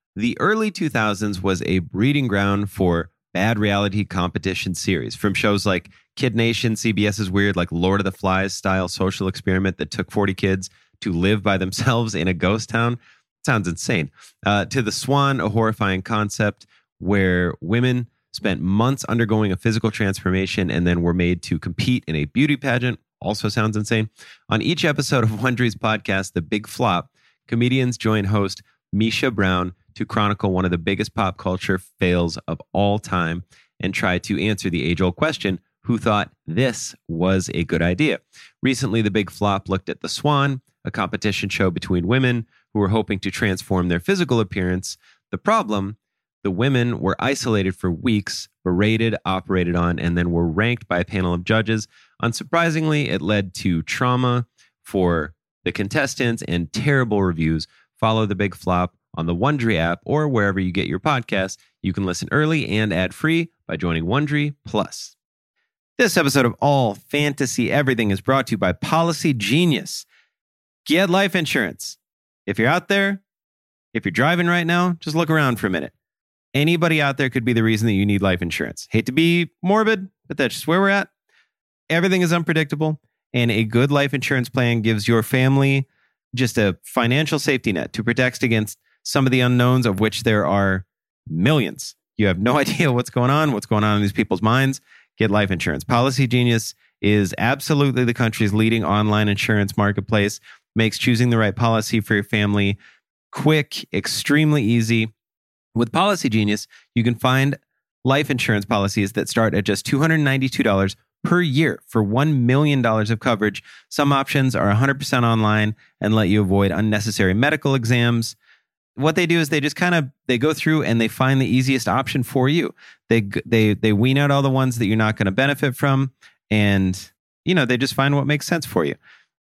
The early 2000s was a breeding ground for bad reality competition series from shows like Kid Nation, CBS's weird, like Lord of the Flies style social experiment that took 40 kids to live by themselves in a ghost town. Sounds insane. Uh, to The Swan, a horrifying concept where women spent months undergoing a physical transformation and then were made to compete in a beauty pageant. Also sounds insane. On each episode of Wondery's podcast, The Big Flop, comedians join host Misha Brown to chronicle one of the biggest pop culture fails of all time and try to answer the age old question who thought this was a good idea? Recently, The Big Flop looked at The Swan, a competition show between women who were hoping to transform their physical appearance. The problem the women were isolated for weeks, berated, operated on, and then were ranked by a panel of judges Unsurprisingly, it led to trauma for the contestants and terrible reviews. Follow the big flop on the Wondry app or wherever you get your podcasts. You can listen early and ad free by joining Wondry Plus. This episode of All Fantasy Everything is brought to you by Policy Genius. Get life insurance. If you're out there, if you're driving right now, just look around for a minute. Anybody out there could be the reason that you need life insurance. Hate to be morbid, but that's just where we're at. Everything is unpredictable, and a good life insurance plan gives your family just a financial safety net to protect against some of the unknowns of which there are millions. You have no idea what's going on, what's going on in these people's minds. Get life insurance. Policy Genius is absolutely the country's leading online insurance marketplace. Makes choosing the right policy for your family quick, extremely easy. With Policy Genius, you can find life insurance policies that start at just $292 per year for $1 million of coverage. Some options are 100% online and let you avoid unnecessary medical exams. What they do is they just kind of they go through and they find the easiest option for you. They g- they they wean out all the ones that you're not going to benefit from and you know, they just find what makes sense for you.